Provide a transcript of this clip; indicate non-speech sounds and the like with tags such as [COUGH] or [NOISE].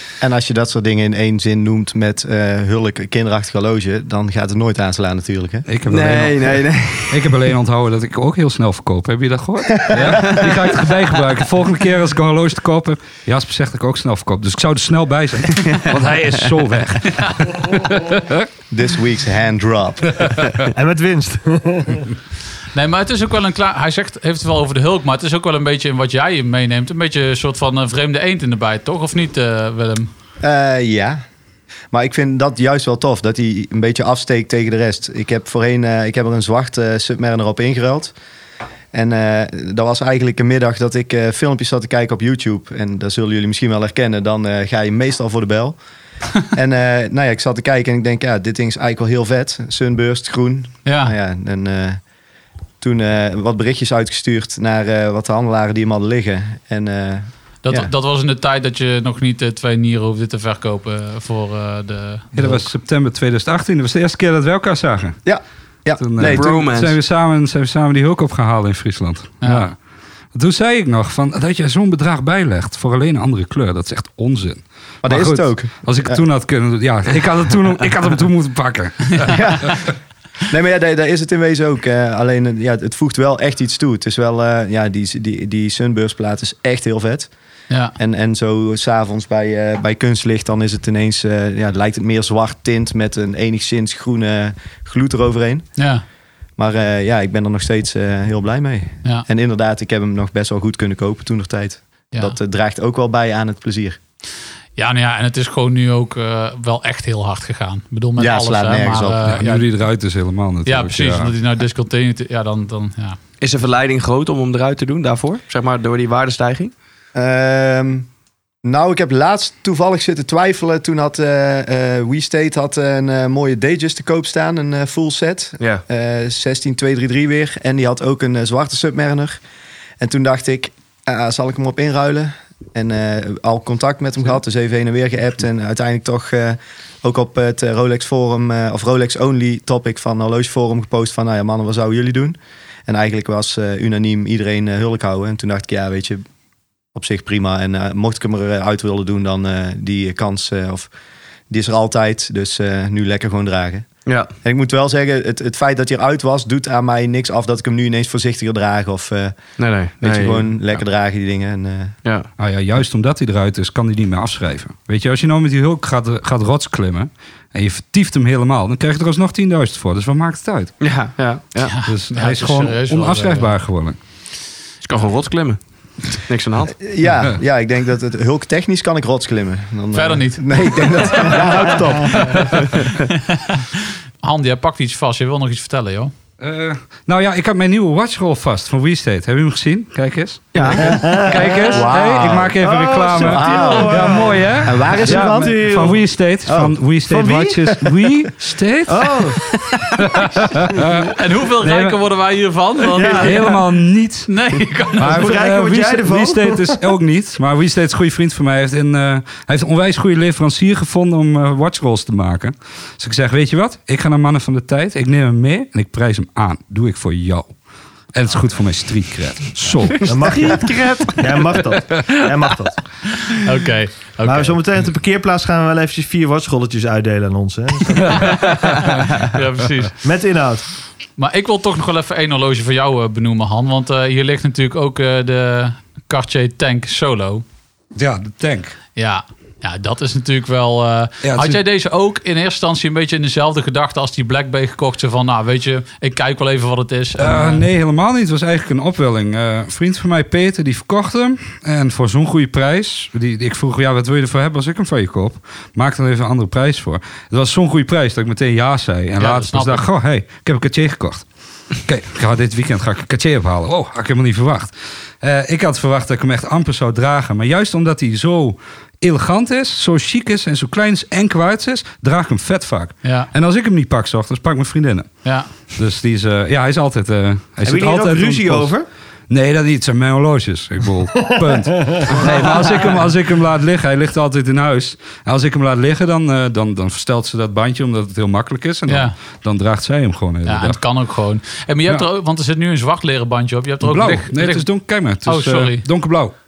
En als je dat soort dingen in één zin noemt met eh hulk, kinderachtig horloge, dan gaat het nooit aanslaan natuurlijk. Hè? Ik heb, alleen, nee, nee. ik heb alleen onthouden dat ik ook heel snel verkoop. Heb je dat gehoord? Ja? Die ga ik erbij gebruiken. Volgende keer als ik een horloge te koop heb. Jasper zegt dat ik ook snel verkoop. Dus ik zou er snel bij zijn. Want hij is zo weg. This week's hand drop. En met [LAUGHS] winst. Nee, maar het is ook wel een klaar. Hij zegt, heeft het wel over de Hulk, maar het is ook wel een beetje in wat jij meeneemt. Een beetje een soort van eh, vreemde eend in de bijt, toch? Of niet, eh, Willem? Eh, ja. Maar ik vind dat juist wel tof, dat hij een beetje afsteekt tegen de rest. Ik heb voorheen, eh, ik heb er een zwart eh, Submariner op ingeruild. En eh, dat was eigenlijk een middag dat ik eh, filmpjes zat te kijken op YouTube. En dat zullen jullie misschien wel herkennen. Dan eh, ga je meestal voor de bel. [LAUGHS] en eh, nou ja, ik zat te kijken en ik denk, ja, dit ding is eigenlijk wel heel vet. Sunburst, groen, Ja. Nou ja, en eh, toen eh, wat berichtjes uitgestuurd naar eh, wat de handelaren die hem hadden liggen. En eh, Dat, Ja. dat was in de tijd dat je nog niet eh, twee nieren hoefde te verkopen eh, voor eh, de. [LAUGHS] Ja, dat was september 2018. Dat was de eerste keer dat we elkaar zagen. ja, ja. Toen, eh, nee, bro- toen- Bromance. Zijn we samen, zijn we samen die hulk op gaan halen in Friesland. Ja. Ja. Toen zei ik nog van, dat jij zo'n bedrag bijlegt voor alleen een andere kleur. Dat is echt onzin. maar dat is goed, het ook. Als ik het Ja. toen had kunnen doen. [LAUGHS] Ja, ik had, het toen, ik had hem toen moeten pakken. Nee, maar ja, daar, daar is het in wezen ook. eh, alleen, eh, ja, het voegt wel echt iets toe. Het is wel, eh, ja, die, die, die sunburstplaat is echt heel vet. Ja. En, en zo s'avonds bij, eh, bij kunstlicht, dan is het ineens, eh, ja, lijkt het meer zwart tint met een enigszins groene gloed eroverheen. Ja. Maar eh, ja, ik ben er nog steeds eh, heel blij mee. Ja. En inderdaad, ik heb hem nog best wel goed kunnen kopen toen nog tijd. Ja. Dat eh, draagt ook wel bij aan het plezier. Ja, nou ja, en het is gewoon nu ook eh, wel echt heel hard gegaan. Ik bedoel, met Ja, alles. slaat hè, nergens maar, op. eh, Ja, ja, nu die eruit is helemaal natuurlijk. ja, precies. Omdat hij nou discontinued... Ja, dan... dan ja. Is de verleiding groot om hem eruit te doen daarvoor? Zeg maar door die waardestijging? Ehm, nou, ik heb laatst toevallig zitten twijfelen. Toen had eh eh, We State had een eh, mooie Dayjust te koop staan, een eh, full set. Ja. Eh 16233 weer. En die had ook een eh, zwarte Submariner. En toen dacht ik, ah, zal ik hem op inruilen? En eh, al contact met hem gehad, dus even heen en weer geappt. En uiteindelijk toch eh, ook op het eh, Rolex Forum, eh, of Rolex Only topic van Horloge Forum gepost van, nou ja mannen, wat zouden jullie doen? En eigenlijk was eh, unaniem iedereen eh, hulk houden. En toen dacht ik, ja weet je, op zich prima. En eh, mocht ik hem eruit willen doen, dan eh, die kans, eh, of die is er altijd. Dus eh, nu lekker gewoon dragen. Ja. En ik moet wel zeggen, het, het feit dat hij eruit was, doet aan mij niks af dat ik hem nu ineens voorzichtiger draag. Of eh, Nee, nee. weet je, nee. gewoon lekker dragen die dingen. En, eh, Ja. Nou ja, juist omdat hij eruit is, kan hij niet meer afschrijven. Weet je, als je nou met die hulk gaat, gaat rots klimmen en je vertieft hem helemaal, dan krijg je er alsnog 10.000 voor. Dus wat maakt het uit? Ja, ja, ja. Ze Dus ja, hij is het is gewoon serieus wel, eh, onafschrijfbaar geworden. kan gewoon rots klimmen. Niks aan de hand. ja, ja, ik denk dat het hulk technisch kan ik rots klimmen. Dan, eh, Verder niet. [LAUGHS] Nee, ik denk dat. Daar houdt het op. Handy, jij pakt iets vast. Je wil nog iets vertellen, joh. Eh, nou ja, ik heb mijn nieuwe watchroll vast van WeState. Hebben jullie hem gezien? Kijk eens. Kijk eens. Wauw. Hey, ik maak even reclame. Oh, subtiel, ja, mooi hè? En waar is hij Ja, van? Oh. van WeState. Van WeState Van wie? Watches. WeState? Oh. En hoeveel Nee, rijker maar- worden [LAUGHS] wij hiervan? Want- Helemaal niets. Nee, ik kan Maar Hoe rijk eh, word Wie- jij ervan? Wie State dus ook niet. Maar Wie State is een goede vriend van mij. Hij heeft, een, eh, hij heeft een onwijs goede leverancier gevonden om eh, watchrolls te maken. Dus ik zeg, weet je wat? Ik ga naar Mannen van de Tijd. Ik neem hem mee en ik prijs hem aan. Doe ik voor jou. En het is goed voor mijn streetcred. Zo. [LAUGHS] Dan mag je. Jij mag dat. Jij mag dat. Oké. oké. Maar zometeen op de parkeerplaats gaan we wel eventjes vier watschrolletjes uitdelen aan ons. Hè? Dus Ja, precies. Met inhoud. [LAUGHS] Maar ik wil toch nog wel even één horloge voor jou eh, benoemen, Han. Want eh, hier ligt natuurlijk ook eh, de Cartier Tank Solo. Ja, de tank. Ja, ja dat is natuurlijk wel... eh, Ja, het had is- jij deze ook in eerste instantie een beetje in dezelfde gedachte als die Black Bay gekocht? Zo van, nou weet je, ik kijk wel even wat het is. En, Eh, eh, nee, helemaal niet. Het was eigenlijk een opwelling. Eh, een vriend van mij, Peter, die verkocht hem. En voor zo'n goede prijs. Die, ik vroeg, ja, wat wil je ervoor hebben als ik hem van je koop? Maak dan even een andere prijs voor. Het was zo'n goede prijs dat ik meteen ja zei. En dat later snap pas dacht, ik. goh, hey, ik heb een Cartier [LAUGHS] gekocht. Kijk, ik ga dit weekend ga ik een Cartier ophalen. Oh, had ik helemaal niet verwacht. Eh, ik had verwacht dat ik hem echt amper zou dragen. Maar juist omdat hij zo elegant is, zo chic is en zo klein is en kwijt is, draag ik hem vet vaak. ja, En als ik hem niet pak, 's ochtends, pak ik mijn vriendinnen. ja. Dus die is, eh, ja, hij is altijd. eh hij zit Hebben jullie altijd er ook op de ruzie post. over? Nee, dat niet. Het zijn mijn horloges. Ik [LAUGHS] bedoel, punt. Nee, maar als ik, hem, als ik hem laat liggen, hij ligt altijd in huis. En als ik hem laat liggen, dan, eh, dan, dan verstelt ze dat bandje omdat het heel makkelijk is. En dan, Ja. dan draagt zij hem gewoon de hele ja en dag. het kan ook gewoon. En, maar je hebt Ja. er ook, want er zit nu een zwart leren bandje op. Je hebt er ook Blauw. licht- nee, het licht- is donker. Kijk maar. Het is, Oh, sorry. eh, donkerblauw.